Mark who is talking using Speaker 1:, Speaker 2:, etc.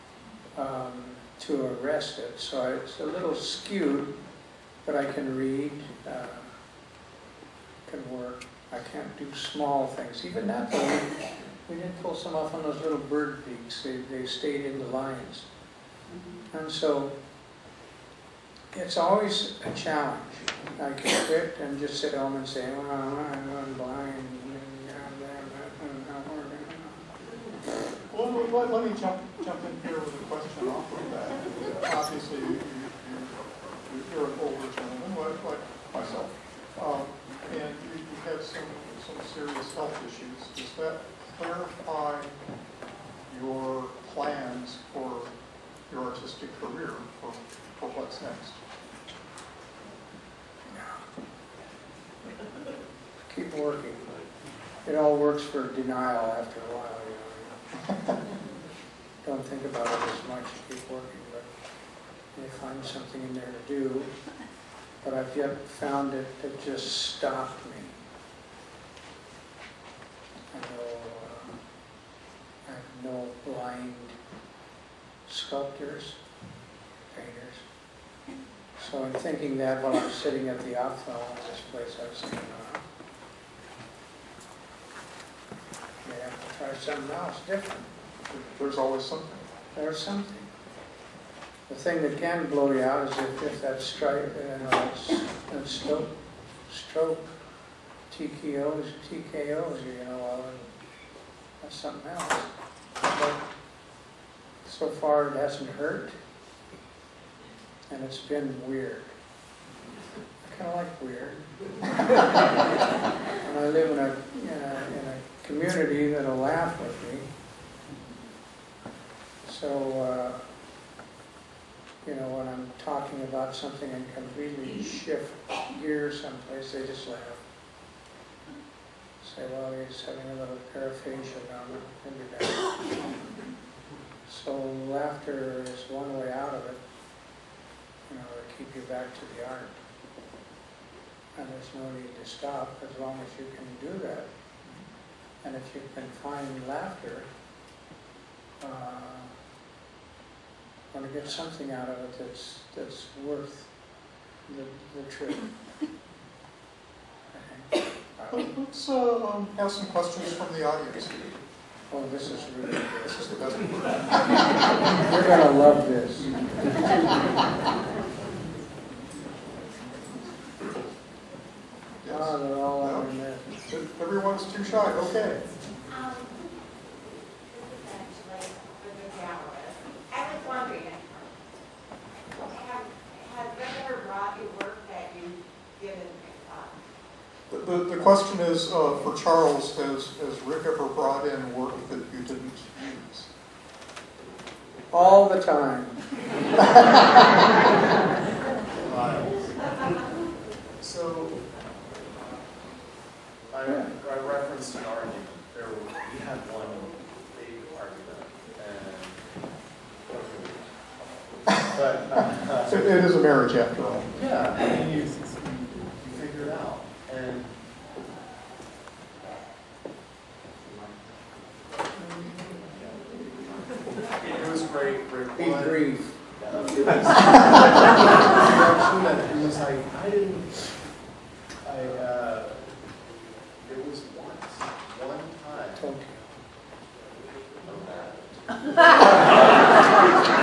Speaker 1: um, to arrest it. So it's a little skewed, but I can read, uh, can work. I can't do small things. Even that, though, we, we did pull some off on those little bird beaks. They, they stayed in the lines. And so it's always a challenge. I can quit and just sit home and say, well, I'm blind.
Speaker 2: Well, let- let, me jump, jump in here with a question off of that. Obviously, you, you, you're an older gentleman, like, like myself, um, and you, you had some, some serious health issues. Does that clarify your plans for your artistic career, for, for what's next?
Speaker 1: Keep working. It all works for denial after a while, you know. Don't think about it as much, keep working, but you find something in there to do. But I've yet found it that just stopped me. I know, uh, I have no blind sculptors, painters. So in thinking that while I'm sitting at the ophthalmologist place, I was thinking, uh, may have to try something else different.
Speaker 2: There's always something.
Speaker 1: There's something. The thing that can blow you out is if, if that strike, you know, that stroke, stroke TKOs, TKOs, you know, well, that's something else. But so far, it hasn't hurt, and it's been weird. I kind of like weird. And I live in a, in a, in community that'll laugh with me. So, uh, you know, when I'm talking about something and completely shift gears someplace, they just laugh. Say, well, he's having a little paraphasia the underbelly. So laughter is one way out of it, you know, to keep you back to the art. And there's no need to stop as long as you can do that. And if you can find laughter, uh, want to get something out of it that's, that's worth the, the trip. I think.
Speaker 2: Let- Let's uh, um, have some questions from the audience.
Speaker 1: Oh, this is really good.
Speaker 2: This is the best part.
Speaker 1: You're gonna love this. Oh, they're all on their net.
Speaker 2: Everyone's too shy, okay.
Speaker 3: Um, this is actually for the gallery. I was wondering, have, has Rick ever brought that you didn't,
Speaker 2: The, the, the question is, uh, for Charles, has, has Rick ever brought in work that you didn't use?
Speaker 1: All the time.
Speaker 4: So, I, I referenced an argument, there, were- we had one big argument, and, but, uh,
Speaker 2: It it is a marriage after all.
Speaker 4: yeah, I mean, you, you figure it out, and it was great, Rick
Speaker 1: Be
Speaker 4: won.
Speaker 1: brief.
Speaker 4: Yeah, it was- It was like, I didn't, I, uh, it was once, one time
Speaker 1: Tokyo.
Speaker 4: of that.